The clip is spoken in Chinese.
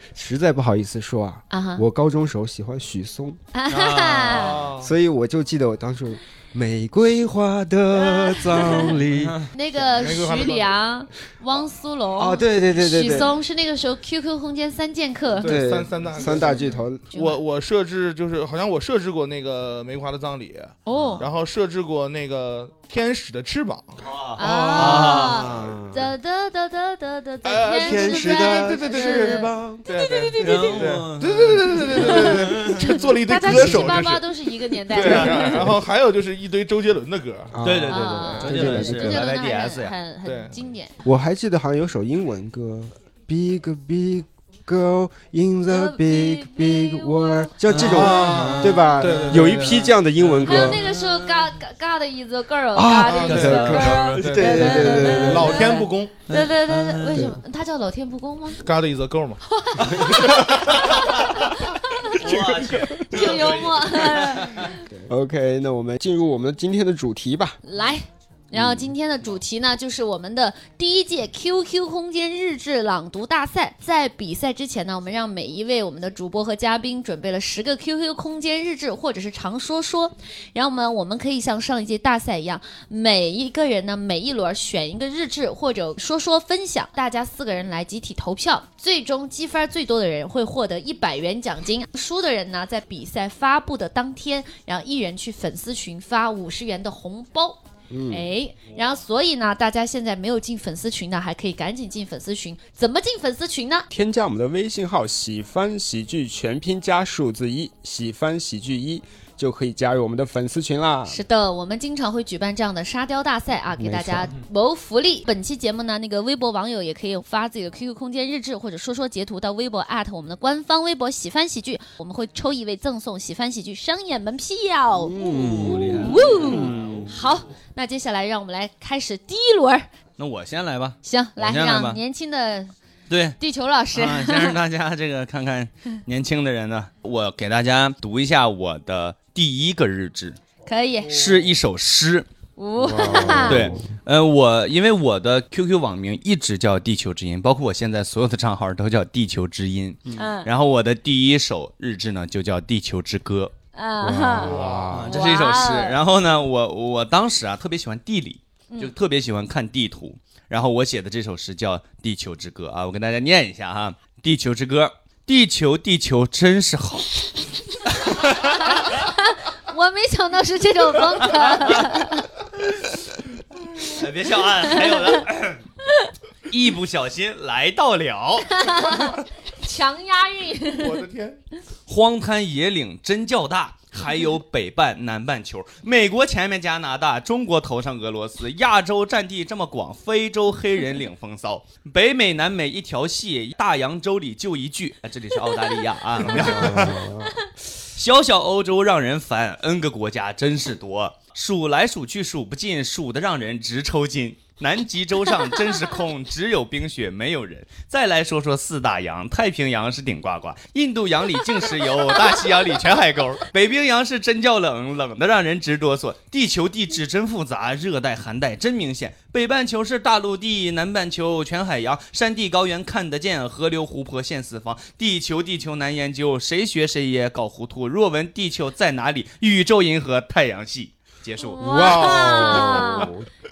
实在不好意思说啊，啊哈。我高中时候喜欢许嵩， 啊哈哈，啊所以我就记得我当时玫瑰花的葬礼 那个那个还没徐良、汪苏泷、哦，对对对对许对，嵩是那个时候 QQ 空间三剑客。对对三三大三大巨头，我我设置就是好像我设置过那个《梅花的葬礼》，哦然后设置过那个《天使的翅膀》啊， 啊哒哒哒哒哒哒呃哒，天使的翅对膀，对对对对对嗯对对对对对对对，这做了一大堆家歌七七手，八这八是。都是一个年代对，啊的。然后还有就是一堆周杰伦的歌，啊对对啊对周杰伦周是杰伦的还是 YYDS 呀很对很经典。我还记得好像有首英文歌，Big Big Girl in the Big Big World，像这种、啊对吧？对对对对有一批这样的英文还有歌，那个时候，God God God is a girl，啊 God 对 is 对 a 对 girl。对对对对对对呃老天不公对对对对，为什么他叫老天不公吗？ ，God is a girl 嘛，我去，挺幽默。 OK，那我们进入我们今天的主题吧。 来。然后今天的主题呢，就是我们的第一届 QQ 空间日志朗读大赛。在比赛之前呢，我们让每一位我们的主播和嘉宾准备了十个 QQ 空间日志或者是常说说，然后呢，我们可以像上一届大赛一样，每一个人呢每一轮选一个日志或者说说分享，大家四个人来集体投票，最终积分最多的人会获得一百元奖金，输的人呢在比赛发布的当天，然后一人去粉丝群发五十元的红包。哎，然后所以呢，大家现在没有进粉丝群的，还可以赶紧进粉丝群。怎么进粉丝群呢？添加我们的微信号“喜翻喜剧全拼加数字一”，喜翻喜剧一就可以加入我们的粉丝群啦。是的，我们经常会举办这样的沙雕大赛啊，给没大家谋福利。本期节目呢，那个微博网友也可以发自己的 QQ 空间日志或者说说截图到微博我们的官方微博喜翻喜剧，我们会抽一位赠送喜翻喜剧商演门票。嗯呜、好，那接下来让我们来开始第一轮儿。那我先来吧。行，我来先来吧让年轻的 对，地球老师，啊，先让大家这个看看嗯年轻的人呢，我给大家读一下我的第一个日志，可以。是一首诗。呜、对，呃，我因为我的 QQ 网名一直叫地球之音，包括我现在所有的账号都叫地球之音。嗯然后我的第一首日志呢，就叫《地球之歌啊哈。哇，》，这是一首诗。哇哦嗯然后呢，我我当时啊特别喜欢地理，就特别喜欢看地图。然后我写的这首诗叫《地球之歌》啊，我跟大家念一下哈，《地球之歌》，地球地球真是 好，我没想到是这种风格。 哎别笑啊，还有呢， 一不小心来到了。强押韵， 我的 天，荒滩野岭真叫大，还有北半、南半球，美国前面加拿大，中国头上俄罗斯，亚洲占地这么广，非洲黑人领风骚，北美、南美一条细，大洋洲里就一句，啊这里是澳大利亚啊。 小小欧洲让人烦，N 个国家真是多，数来数去数不尽，数的让人直抽筋。南极洲上真是空，只有冰雪没有人。再来说说四大洋，太平洋是顶呱呱，印度洋里净石油，大西洋里全海 沟，北冰洋是真叫冷，冷的让人直哆嗦。地球地质真复杂，热带寒带真明显。北半球是大陆地，南半球全海洋，山地高原看得见，河流湖泊现四方。地球地球难研究，谁学谁也搞糊涂。若问地球在哪里，宇宙银河太阳系。结束，哦哇！